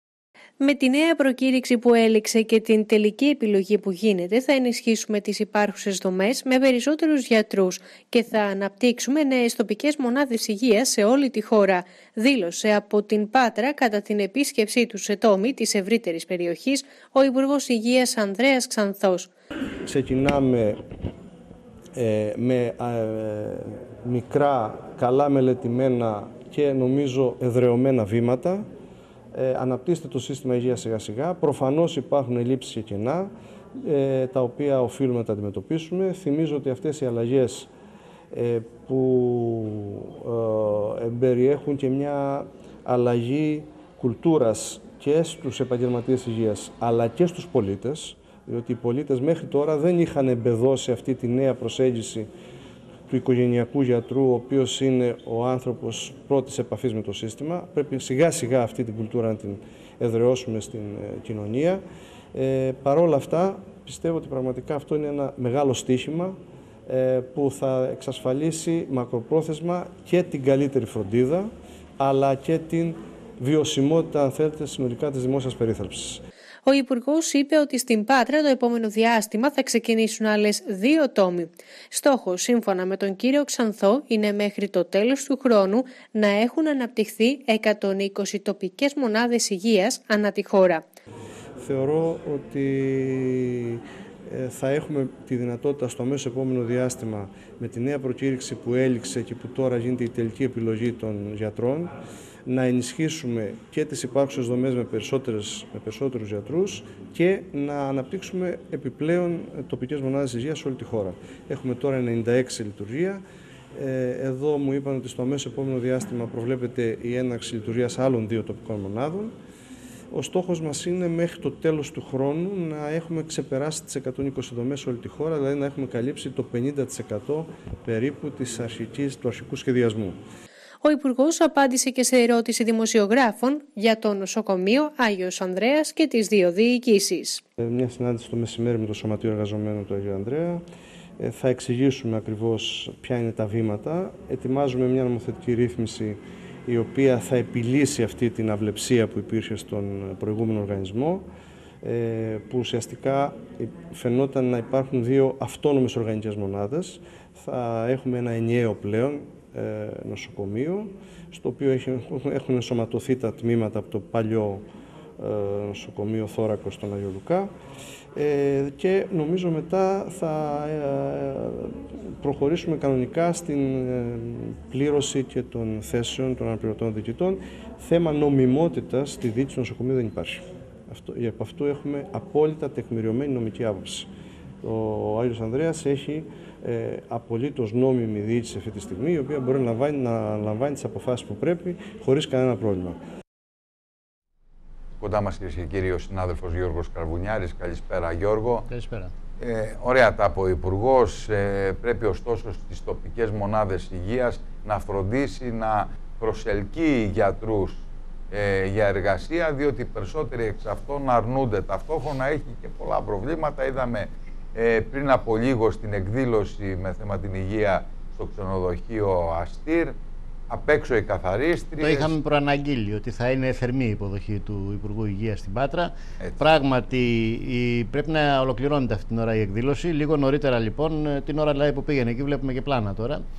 Με τη νέα προκήρυξη που έληξε και την τελική επιλογή που γίνεται θα ενισχύσουμε τις υπάρχουσες δομές με περισσότερους γιατρούς και θα αναπτύξουμε νέες τοπικές μονάδες υγείας σε όλη τη χώρα, δήλωσε από την Πάτρα κατά την επίσκεψή του σε τόμη της ευρύτερης περιοχής ο Υπουργός Υγείας Ανδρέας Ξανθός. Ξεκινάμε ε, με ε, μικρά, καλά μελετημένα και νομίζω εδρεωμένα βήματα ε, αναπτύσσεται το σύστημα υγείας σιγά σιγά. Προφανώς υπάρχουν ελλείψεις και κενά, ε, τα οποία οφείλουμε να τα αντιμετωπίσουμε. Θυμίζω ότι αυτές οι αλλαγές ε, που ε, περιέχουν και μια αλλαγή κουλτούρας και στους επαγγελματίες υγείας, αλλά και στους πολίτες, διότι οι πολίτες μέχρι τώρα δεν είχαν εμπεδώσει αυτή τη νέα προσέγγιση του οικογενειακού γιατρού, ο οποίος είναι ο άνθρωπος πρώτης επαφής με το σύστημα. Πρέπει σιγά σιγά αυτή την κουλτούρα να την εδραιώσουμε στην ε, κοινωνία. Ε, Παρ' όλα αυτά, πιστεύω ότι πραγματικά αυτό είναι ένα μεγάλο στίχημα ε, που θα εξασφαλίσει μακροπρόθεσμα και την καλύτερη φροντίδα, αλλά και την βιωσιμότητα, αν θέλετε, συνολικά της δημόσιας περίθαλψης. Ο Υπουργός είπε ότι στην Πάτρα το επόμενο διάστημα θα ξεκινήσουν άλλες δύο τόμοι. Στόχος, σύμφωνα με τον κύριο Ξανθό, είναι μέχρι το τέλος του χρόνου να έχουν αναπτυχθεί 120 τοπικές μονάδες υγείας ανά τη χώρα. Θεωρώ ότι ε, θα έχουμε τη δυνατότητα στο μέσο επόμενο διάστημα με τη νέα προκήρυξη που έληξε και που τώρα γίνεται η τελική επιλογή των γιατρών να ενισχύσουμε και τις υπάρχουσες δομές με, περισσότερες, με περισσότερους γιατρούς και να αναπτύξουμε επιπλέον τοπικές μονάδες υγείας σε όλη τη χώρα. Έχουμε τώρα 96 λειτουργία. Ε, εδώ μου είπαν ότι στο μέσο επόμενο διάστημα προβλέπεται η έναρξη λειτουργίας άλλων δύο τοπικών μονάδων. Ο στόχος μας είναι μέχρι το τέλος του χρόνου να έχουμε ξεπεράσει τις 120 δομές σε όλη τη χώρα, δηλαδή να έχουμε καλύψει το 50% περίπου της αρχικής, του αρχικού σχεδιασμού ο Υπουργός απάντησε και σε ερώτηση δημοσιογράφων για το νοσοκομείο Άγιος Ανδρέας και τις δύο διοικήσεις. Ε, μια συνάντηση το μεσημέρι με το Σωματείο Εργαζομένων του Αγίου Ανδρέα. Ε, θα εξηγήσουμε ακριβώς ποια είναι τα βήματα. Ετοιμάζουμε μια νομοθετική ρύθμιση η οποία θα επιλύσει αυτή την αυλεψία που υπήρχε στον προηγούμενο οργανισμό ε, που ουσιαστικά φαινόταν να υπάρχουν δύο αυτόνομες οργανικές μονάδες. Θα έχουμε ένα ενιαίο πλέον ε, νοσοκομείο, στο οποίο έχουν ενσωματωθεί τα τμήματα από το παλιό ε, νοσοκομείο Θώρακο στον Αγιο Λουκά ε, και νομίζω μετά θα προχωρήσουμε κανονικά στην πλήρωση και των θέσεων των αναπληρωτών διοικητών. Θέμα νομιμότητας στη δίκη του νοσοκομείου δεν υπάρχει. Αυτό, από αυτού έχουμε απόλυτα τεκμηριωμένη νομική άποψη. Ο Άγιος Ανδρέας έχει ε, απολύτως νόμιμη διοίκηση αυτή τη στιγμή, η οποία μπορεί να λαμβάνει, να λαμβάνει τις αποφάσεις που πρέπει χωρίς κανένα πρόβλημα. Κοντά μας κυρίε και κύριοι ο συνάδελφος Γιώργος Καρβουνιάρης. Καλησπέρα Γιώργο. Καλησπέρα. Ε, ωραία τα από υπουργός. Ε, πρέπει ωστόσο στις τοπικές μονάδες υγείας να φροντίσει να προσελκύει γιατρούς ε, για εργασία, διότι περισσότεροι εξ αυτών αρνούνται. Ταυτόχρονα έχει και πολλά προβλήματα. Είδαμε ε, πριν από λίγο στην εκδήλωση με θέμα την υγεία στο ξενοδοχείο Αστήρ. Απ' έξω οι καθαρίστριες. Το είχαμε προαναγγείλει ότι θα είναι θερμή η υποδοχή του Υπουργού Υγείας στην Πάτρα. Πράγματι η, πρέπει να ολοκληρώνεται αυτή την ώρα η εκδήλωση. Λίγο νωρίτερα λοιπόν, την ώρα δηλαδή που πήγαινε εκεί βλέπουμε και πλάνα τώρα.